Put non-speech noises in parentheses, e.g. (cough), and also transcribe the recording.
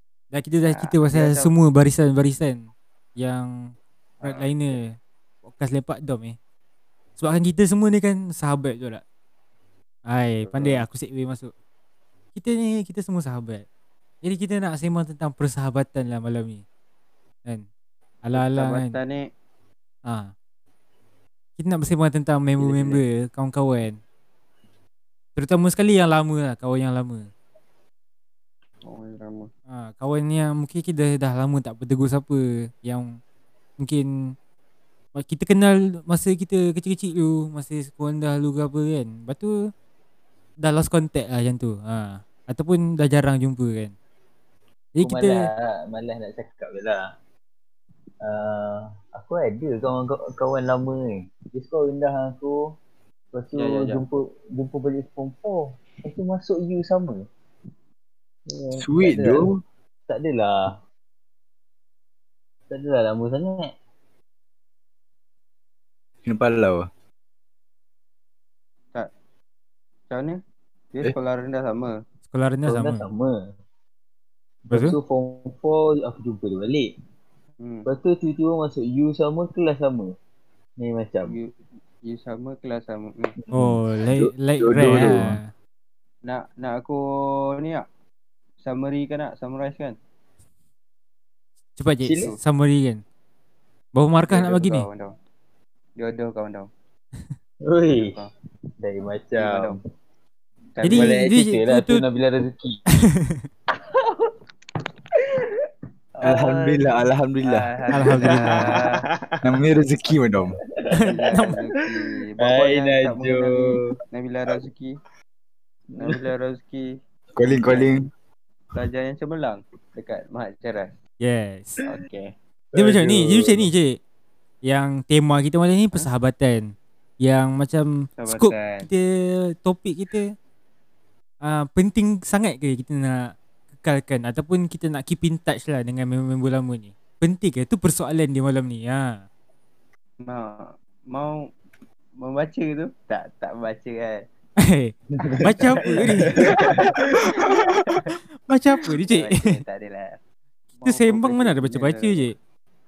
Dah kita dah Ah, cerita pasal dia macam- semua barisan-barisan yang Ah, frontliner podcast lepak dom eh. Sebab kan kita semua ni kan sahabat tu lah. Hai, pandai aku segway masuk. Kita ni kita semua sahabat. Jadi kita nak sembang tentang persahabatan lah malam ni. Kan? Ala-ala kan. Sahabatan ni Ha. Kita nak bersembang tentang member-member, kawan-kawan. Terutama sekali yang lama lah, kawan yang lama. Oh, lama. Ha, kawan yang mungkin kita dah lama tak bertegur siapa yang mungkin ma- kita kenal masa kita kecil-kecil dulu, masa sekolah dah dulu ke apa kan. Lepas tu dah lost contact lah yang tu. Ha. Ataupun dah jarang jumpa kan. Jadi Aku kita malas, ha? malas nak cakap je lah. Uh, aku ada kawan kawan lama ni. Dia suka rendah aku. Lepas tu Ya, ya, ya. jumpa jumpa balik form 4. Lepas tu masuk U sama. Yeah, Sweet tak ada- doh. Tak adalah. Tak adalah lama sangat. Kena palau. Macam mana? Dia Eh. sekolah rendah sama. sekolah rendah Kau sama. dah sama. Lepas Lepas tu tu form 4 aku jumpa dia balik. Hmm. Lepas tu tiba-tiba masuk U sama kelas sama. Ni macam. You, you sama kelas sama. Hmm. Oh, like like Jodoh rare tu. lah. Nak nak aku ni tak? Summary kan nak? Summarize kan? Cepat je Sila. summary kan. Berapa markah nak Jodoh bagi ni? kawan tau. Jodoh kawan tau. Oi, Kau. dari Kawan tau. macam. Tak Jadi- boleh. Balik dia- cerita tu- lah tu tu- Nabila (laughs) Rezeki. Alhamdulillah, alhamdulillah. (laughs) Alhamdulillah. Ah. Namanya rezeki madam. Alhamdulillah. Bapak Hai yang tak mengenali Najul. Nabila Razaki. Nabila Razaki Calling calling. pelajar yang cemerlang dekat Mahat Ceras. Yes. Okey. Dia macam ni, dia Aduh. macam ni je. Yang tema kita malam ni persahabatan. Yang macam skop Sahabatan. kita topik kita uh, penting sangat ke kita nak kekalkan ataupun kita nak keep in touch lah dengan member-member lama ni. Penting ke? Tu persoalan dia malam ni. Ha. Mau mau membaca tu? Tak, tak baca kan. Eh, Macam apa ni? (laughs) Macam apa ni, cik? Tak baca, tak adalah. Kita sembang mana ada baca-baca je.